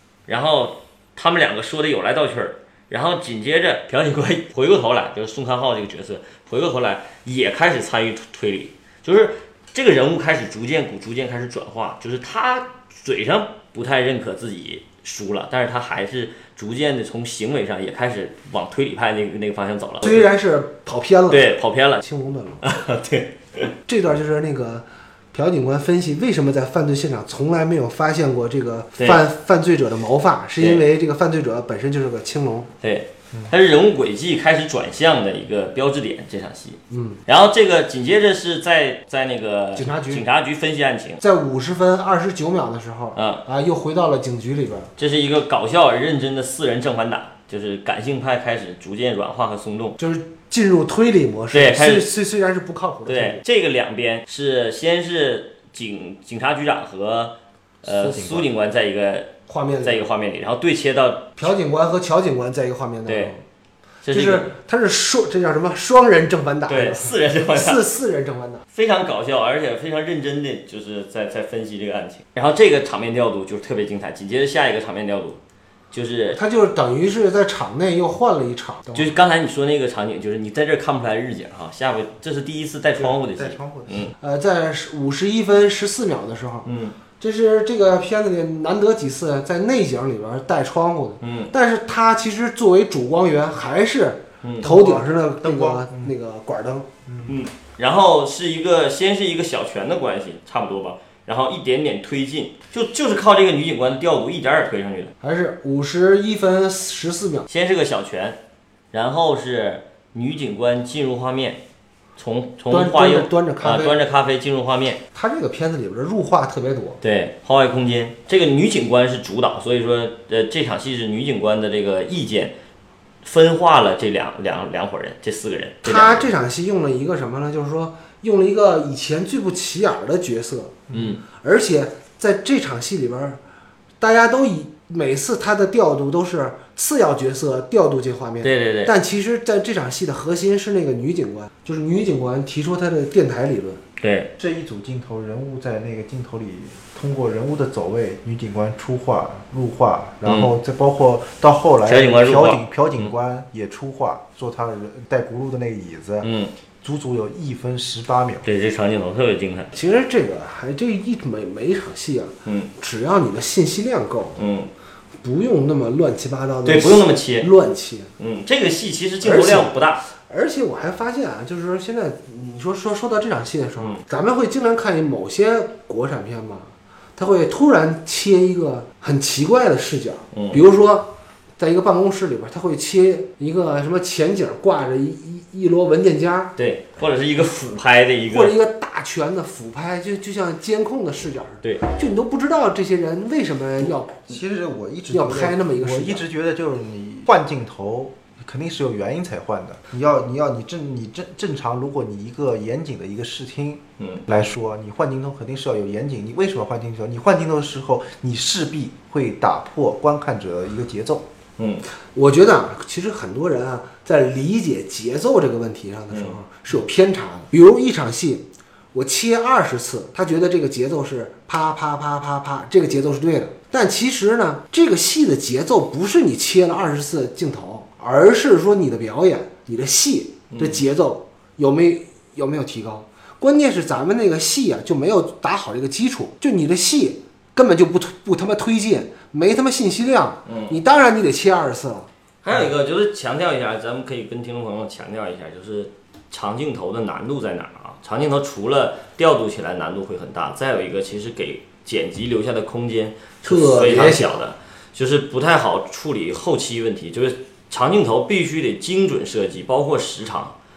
然后他们两个说的有来道去儿，然后紧接着朴警官回过头来，就是宋康昊这个角色回过头来也开始参与推理，就是这个人物开始逐渐逐渐开始转化，就是他嘴上不太认可自己输了，但是他还是逐渐的从行为上也开始往推理派那个那个方向走了，虽然是跑偏了，对跑偏了，青龙本龙。 对。这段就是那个朴警官分析为什么在犯罪现场从来没有发现过这个对犯犯罪者的毛发，是对因为这个犯罪者本身就是个青龙。对，嗯它是人物轨迹开始转向的一个标志点，这场戏。嗯，然后这个紧接着是在在那个警察局警察局分析案情，在五十分二十九秒的时候，啊啊，又回到了警局里边。这是一个搞笑而认真的四人正反打，就是感性派开始逐渐软化和松动。就是进入推理模式，对开虽始虽虽然是不靠谱的推对理，，这个两边是先是警警察局长和呃苏警苏警官在一个画面在一里，个画面里，然后对切到朴警官和乔警官在一个画面当中对，，这就是一个是他是双这叫什么双人正反打，对四人正反打。四四人正反打，非常搞笑，而且非常认真的，就是在在分析这个案情。然后这个场面调度就是特别精彩，紧接着下一个场面调度就是他就等于是在场内又换了一场，就是刚才你说那个场景，就是你在这儿看不出来日景哈，下回这是第一次带窗户的戏在，窗户的嗯呃，在五十一分十四秒的时候，嗯，这是这个片子里难得几次在内景里边带窗户的，嗯，但是它其实作为主光源还是嗯头顶上的那灯个光那个管灯，然后是一个先是一个小拳的关系，差不多吧，然后一点点推进，就就是靠这个女警官的调度一点点推上去的，还是五十一分十四秒，先是个小拳，然后是女警官进入画面，从从端画端着右端着咖啊啡，端着咖啡进入画面。它这个片子里边的入画特别多，对，画外空间，这个女警官是主导，所以说，呃，这场戏是女警官的这个意见分化了这两两两伙人，这四个人。这两他个人这场戏用了一个什么呢？就是说用了一个以前最不起眼儿的角色，嗯，而且在这场戏里边儿，大家都以每次他的调度都是次要角色调度进画面。对对对，但其实，在这场戏的核心是那个女警官，就是女警官提出她的电台理论，对这一组镜头，人物在那个镜头里通过人物的走位，女警官出画、入画，然后再包括到后来朴嗯警官入画嗯朴警朴警官也出画，坐他人带轱辘的那个椅子，嗯，足足有一分十八秒。对，这场景头特别精彩。其实这个还这一每每一场戏啊，嗯只要你的信息量够，嗯，不用那么乱七八糟的，对，不用那么切。乱切。嗯，这个戏其实镜头量不大，而且我还发现啊，就是说现在你说说说到这场戏的时候，嗯咱们会经常看见某些国产片嘛，它会突然切一个很奇怪的视角，嗯比如说在一个办公室里边，它会切一个什么前景挂着一一一摞文件夹，对，或者是一个俯拍的一或者个，一个大全的俯拍，就就像监控的视角似对，的，就你都不知道这些人为什么要其实我一直要觉得拍那么一个我视角一直觉得就是你换镜头。肯定是有原因才换的。你要你要你正你正正常，如果你一个严谨的一个视听嗯来说，你换镜头肯定是要有严谨。你为什么换镜头？你换镜头的时候，你势必会打破观看者的一个节奏。嗯，我觉得啊，其实很多人啊，在理解节奏这个问题上的时候是有偏差的。比如一场戏，我切二十次，他觉得这个节奏是啪啪啪啪啪，这个节奏是对的。但其实呢，这个戏的节奏不是你切了二十次镜头，而是说你的表演、你的戏的节奏有没有没有提高。关键是咱们那个戏啊，就没有打好这个基础，就你的戏根本就不推不他妈推进，没他妈信息量，你当然你得切二十次了。还有一个就是强调一下，咱们可以跟听众朋友强调一下，就是长镜头的难度在哪儿啊？长镜头除了调度起来难度会很大，再有一个其实给剪辑留下的空间是特别非常小的，就是不太好处理后期问题。就是长镜头必须得精准设计，包括时长。